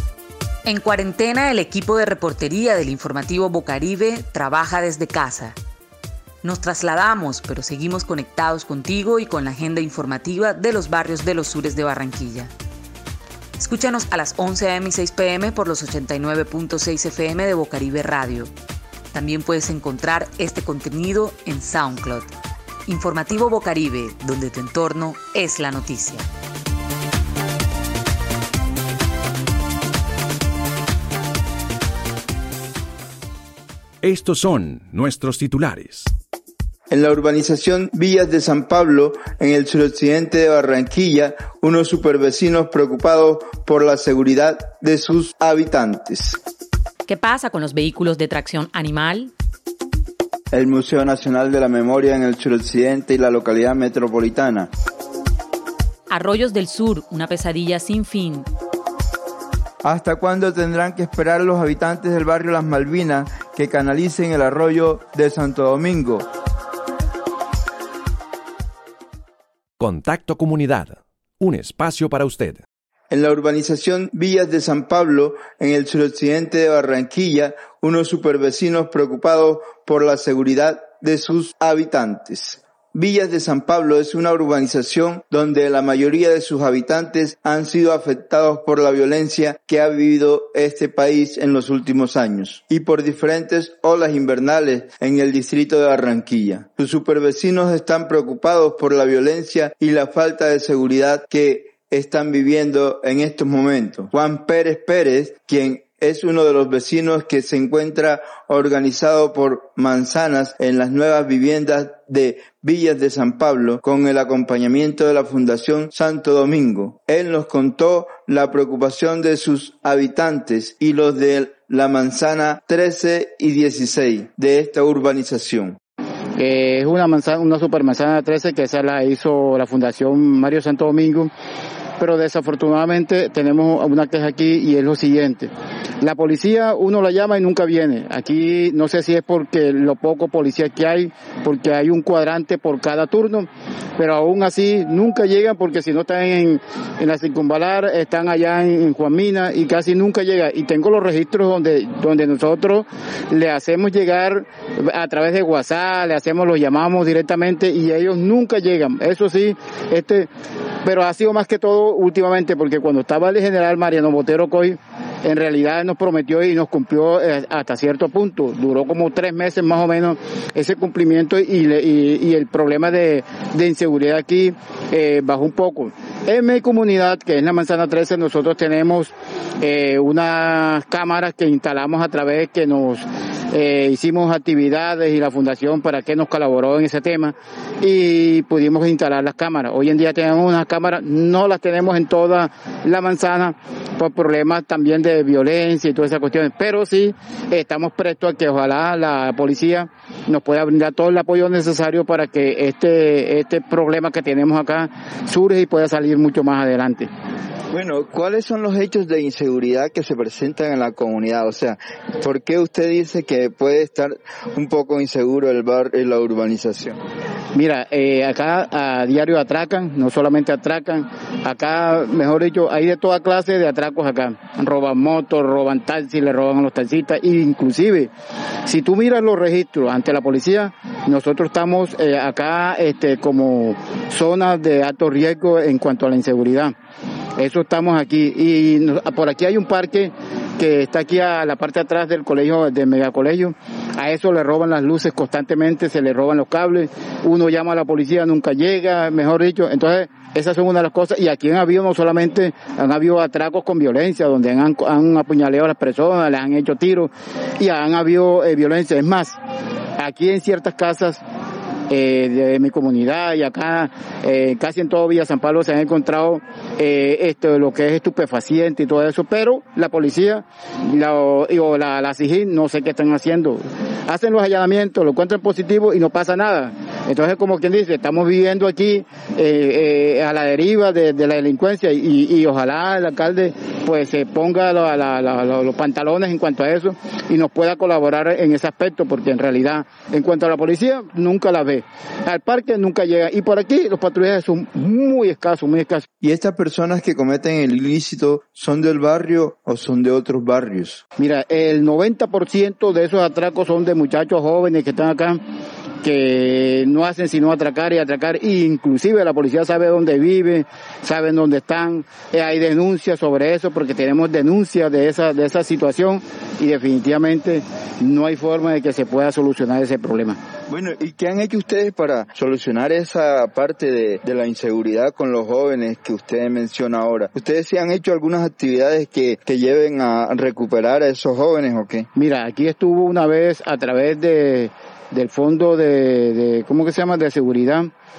En cuarentena, el equipo de reportería del informativo Bocaribe trabaja desde casa. Nos trasladamos, pero seguimos conectados contigo y con la agenda informativa de los barrios de los sures de Barranquilla. Escúchanos a las 11 a.m. y 6 p.m. por los 89.6 FM de Bocaribe Radio. También puedes encontrar este contenido en SoundCloud. Informativo Bocaribe, donde tu entorno es la noticia. Estos son nuestros titulares. En la urbanización Villas de San Pablo, en el suroccidente de Barranquilla, unos supervecinos preocupados por la seguridad de sus habitantes. ¿Qué pasa con los vehículos de tracción animal? El Museo Nacional de la Memoria en el suroccidente y la localidad metropolitana. Arroyos del Sur, una pesadilla sin fin. ¿Hasta cuándo tendrán que esperar los habitantes del barrio Las Malvinas que canalicen el arroyo de Santo Domingo? Contacto Comunidad. Un espacio para usted. En la urbanización Villas de San Pablo, en el suroccidente de Barranquilla, unos supervecinos preocupados por la seguridad de sus habitantes. Villas de San Pablo es una urbanización donde la mayoría de sus habitantes han sido afectados por la violencia que ha vivido este país en los últimos años y por diferentes olas invernales en el distrito de Barranquilla. Sus supervecinos están preocupados por la violencia y la falta de seguridad que están viviendo en estos momentos. Juan Pérez Pérez, quien es uno de los vecinos que se encuentra organizado por manzanas en las nuevas viviendas de Villas de San Pablo con el acompañamiento de la Fundación Santo Domingo. Él nos contó la preocupación de sus habitantes y los de la manzana 13 y 16 de esta urbanización. es una manzana, una supermanzana 13 que esa la hizo la Fundación Mario Santo Domingo pero desafortunadamente tenemos una queja aquí y es lo siguiente. La policía uno la llama y nunca viene. Aquí no sé si es porque lo poco policía que hay, porque hay un cuadrante por cada turno, pero aún así nunca llegan porque si no están en, la circunvalar, están allá en, Juanmina y casi nunca llega. Y tengo los registros donde, donde nosotros le hacemos llegar a través de WhatsApp, le hacemos, los llamamos directamente y ellos nunca llegan. Eso sí, este, pero ha sido más que todo últimamente porque cuando estaba el general Mariano Botero Coy, en realidad nos prometió y nos cumplió eh, hasta cierto punto. Duró como tres meses más o menos ese cumplimiento y, el problema de, inseguridad aquí eh, bajó un poco. En mi comunidad, que es la Manzana 13, nosotros tenemos eh, unas cámaras que instalamos a través que nos eh, hicimos actividades y la fundación para que nos colaboró en ese tema y pudimos instalar las cámaras. Hoy en día tenemos unas cámaras, no las tenemos en toda la manzana por problemas también de violencia y todas esas cuestiones, pero sí estamos prestos a que ojalá la policía nos pueda brindar todo el apoyo necesario para que este, este problema que tenemos acá surge y pueda salir mucho más adelante. Bueno, ¿cuáles son los hechos de inseguridad que se presentan en la comunidad? O sea, ¿por qué usted dice que puede estar un poco inseguro el bar y la urbanización? Mira, eh, acá a diario atracan, no solamente atracan, acá, mejor dicho, hay de toda clase de atracos acá. Roban motos, roban taxis, le roban a los taxistas, e inclusive, si tú miras los registros ante la policía, nosotros estamos eh, acá este, como zonas de alto riesgo en cuanto a la inseguridad. Eso estamos aquí. Y por aquí hay un parque que está aquí a la parte atrás del colegio, del megacolegio. A eso le roban las luces constantemente, se le roban los cables. Uno llama a la policía, nunca llega, mejor dicho. Entonces, esas son una de las cosas. Y aquí han habido no solamente, han habido atracos con violencia, donde han, han apuñaleado a las personas, les han hecho tiros y han habido eh, violencia. Es más, aquí en ciertas casas eh, de mi comunidad y acá eh, casi en todo Villa San Pablo se han encontrado eh, esto, lo que es estupefaciente y todo eso, pero la policía la, o la, la no sé qué están haciendo. Hacen los allanamientos, lo encuentran positivo y no pasa nada. Entonces, como quien dice, estamos viviendo aquí a la deriva de, la delincuencia y, ojalá el alcalde pues se ponga los pantalones en cuanto a eso y nos pueda colaborar en ese aspecto, porque en realidad, en cuanto a la policía, nunca la ve. Al parque nunca llega. Y por aquí los patrullajes son muy escasos, muy escasos. ¿Y estas personas que cometen el ilícito son del barrio o son de otros barrios? Mira, el 90% de esos atracos son de muchachos jóvenes que están acá que no hacen sino atracar y atracar, e inclusive la policía sabe dónde vive, saben dónde están, eh, hay denuncias sobre eso porque tenemos denuncias de esa, de esa situación y definitivamente no hay forma de que se pueda solucionar ese problema. Bueno, ¿y qué han hecho ustedes para solucionar esa parte de, de la inseguridad con los jóvenes que usted menciona ahora? ¿Ustedes se han hecho algunas actividades que, que lleven a recuperar a esos jóvenes o qué? Mira, aquí estuvo una vez a través de del fondo de, de, ¿cómo se llama?, de seguridad.